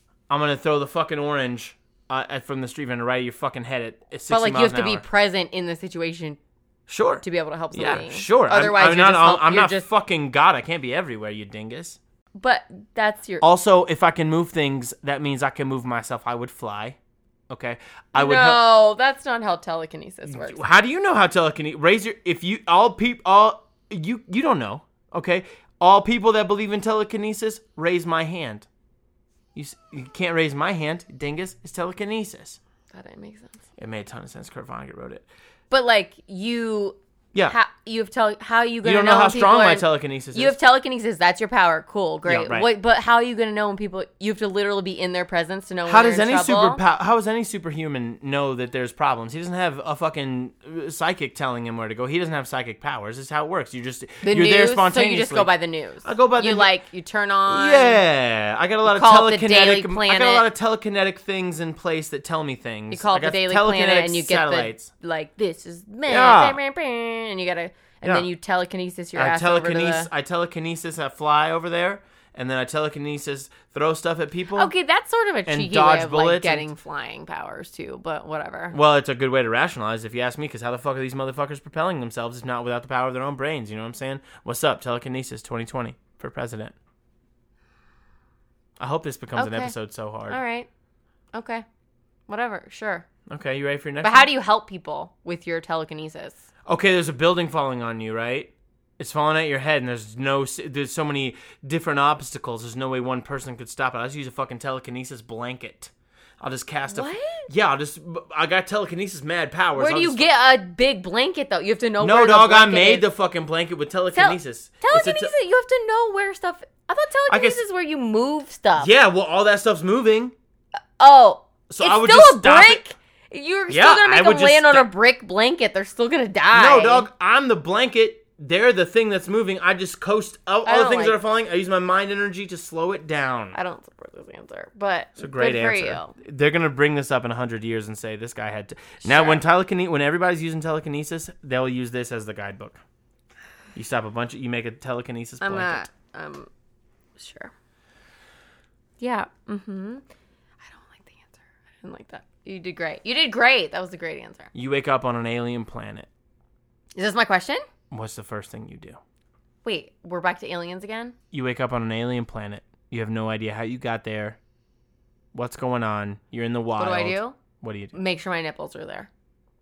I'm gonna throw the fucking orange uh, at- from the street vendor right at your fucking head at, at 60 But like, you miles have to an be hour. present in the situation sure to be able to help somebody. Yeah, sure. I'm- Otherwise, I'm, you're not. just I'm, help- I'm you're not just. fucking God. I can't be everywhere, you dingus. But that's your. Also, if I can move things, that means I can move myself. I would fly. Okay, I would. no, help- that's not how telekinesis works. How do you know how telekinesis? Raise your. If you all peep all you you don't know. Okay, all people that believe in telekinesis, raise my hand. You s- you can't raise my hand, dingus. It's telekinesis. That didn't make sense. It made a ton of sense. Kurt Vonnegut wrote it. But like you, Yeah. how you have tele. How are you you gonna don't know, how when people strong are my in- telekinesis You is. have telekinesis. That's your power. Cool, great. right. What, but how are you gonna know when people? You have to literally be in their presence to know. When How you're does in any trouble. superpower? How does any superhuman know that there's problems? He doesn't have a fucking uh, psychic telling him where to go. He doesn't have psychic powers. This is how it works. You just the you're news, there spontaneously. So you just go by the news. I go by the You nu- like you turn on. yeah, I got a lot of call it the Daily telekinetic. I got a Planet. lot of telekinetic things in place that tell me things. You call I it the got Daily telekinetic Planet and you get satellites. the like this is man, Yeah. and you gotta and Yeah. then you telekinesis your I ass over telekinesis. uh, to I telekinesis. I fly over there, and then I telekinesis throw stuff at people. the. Okay, that's sort of a cheeky dodge way of bullets and- like getting flying powers too, but whatever. Well, it's a good way to rationalize, if you ask me, because how the fuck are these motherfuckers propelling themselves if not without the power of their own brains? You know what I'm saying? What's up, telekinesis 2020 for president? I hope this becomes an Okay. episode so hard. All right, okay, whatever, sure. Okay, you ready for your next But one? how do you help people with your telekinesis? okay, there's a building falling on you, right? It's falling at your head, and there's no, s- there's so many different obstacles. There's no way one person could stop it. I'll just use a fucking telekinesis blanket. I'll just cast a. What? Yeah, I'll just. I got telekinesis mad powers. Where I'll do you just- get a big blanket though? You have to know. No, where the dog. I blanket made is. the fucking blanket with Tel- telekinesis. It's a te- telekinesis. you have to know where stuff. I thought I telekinesis guess- is where you move stuff. yeah, well, all that stuff's moving. Oh, So it's I would still just a stop brick. it. You're Yeah, still gonna I make would them just land on a stop- brick blanket. They're still gonna die. No, dog. I'm the blanket. They're the thing that's moving. I just coast I all, all the don't things that like- are falling. I use my mind energy to slow it down. I don't support this answer, but It's a great good for answer. you. They're gonna bring this up in hundred years and say this guy had. To... Now, Sure. when telekine- when everybody's using telekinesis, they'll use this as the guidebook. You stop a bunch. Of, you make a telekinesis I'm blanket. not. Um, sure. Yeah. Mm-hmm. I don't like the answer. I didn't like that. You did great. You did great. That was a great answer. You wake up on an alien planet. Is this my question? What's the first thing you do? Wait, we're back to aliens again. You wake up on an alien planet. You have no idea how you got there. What's going on? You're in the wild. What do I do? What do you do? Make sure my nipples are there.